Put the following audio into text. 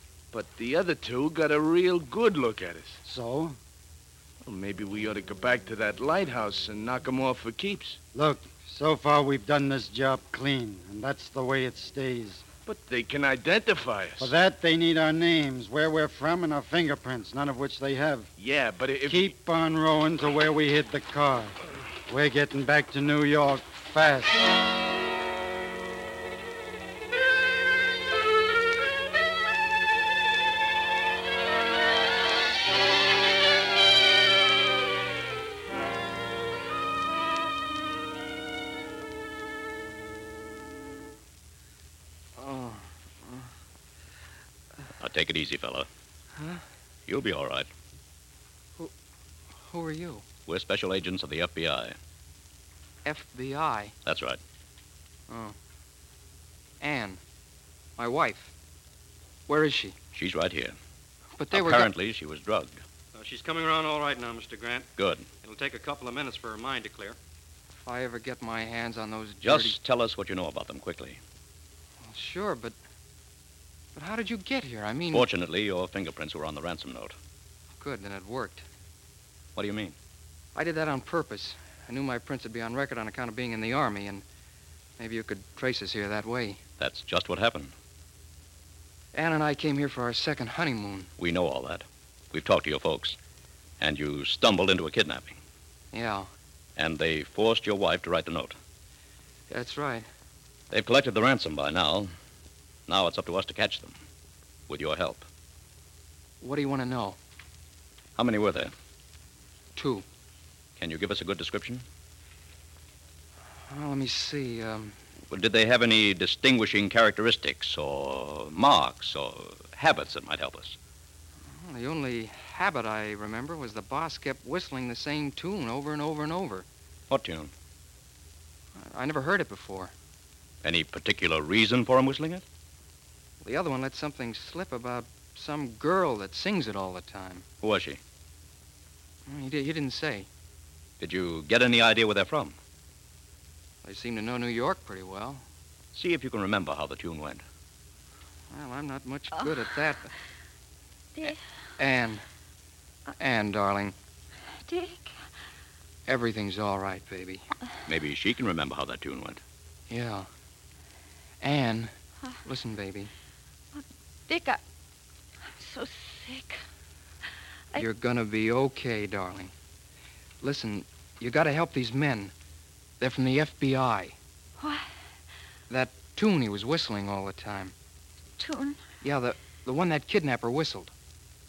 But the other two got a real good look at us. So, Well, maybe we ought to go back to that lighthouse and knock 'em off for keeps. look, so far we've done this job clean, and that's the way it stays. But they can identify us. For that, they need our names, where we're from, and our fingerprints, none of which they have. yeah, but if Keep on rowing to where we hid the car. We're getting back to New York fast. Oh, Now, take it easy, fella. Huh? You'll be all right. who are you? We're special agents of the FBI. FBI. That's right. Anne, my wife. Where is she? She's right here. But they were. go- Apparently, she was drugged. Uh, she's coming around all right now, Mr. Grant. Good. It'll take a couple of minutes for her mind to clear. If I ever get my hands on those Just dirty. tell us what you know about them quickly. Well, Sure, but. But how did you get here? I mean. Fortunately, your fingerprints were on the ransom note. Good, then it worked. What do you mean? I did that on purpose. I knew my prints would be on record on account of being in the Army, and maybe you could trace us here that way. That's just what happened. Anne and I came here for our second honeymoon. We know all that. We've talked to your folks. And you stumbled into a kidnapping. Yeah, And they forced your wife to write the note. that's right. They've collected the ransom by now. Now it's up to us to catch them. With your help. What do you want to know? How many were there? Two. Can you give us a good description? Well, let me see. Um, Well, did they have any distinguishing characteristics or marks or habits that might help us? well, the only habit I remember was the boss kept whistling the same tune over and over and over. What tune? I, I never heard it before. Any particular reason for him whistling it? The other one let something slip about some girl that sings it all the time. Who was she? Well, He, di- he didn't say. Did you get any idea where they're from? They seem to know New York pretty well. See if you can remember how the tune went. Well, I'm not much Oh. good at that. Dick. Anne. Anne, darling, Dick. everything's all right, baby. Maybe she can remember how that tune went. Yeah. Anne, Huh? listen, baby. Dick, I... I'm so sick. I- You're gonna be okay, darling. Listen, you gotta help these men. They're from the FBI. What? That tune he was whistling all the time. Tune. Yeah, the, the one that kidnapper whistled.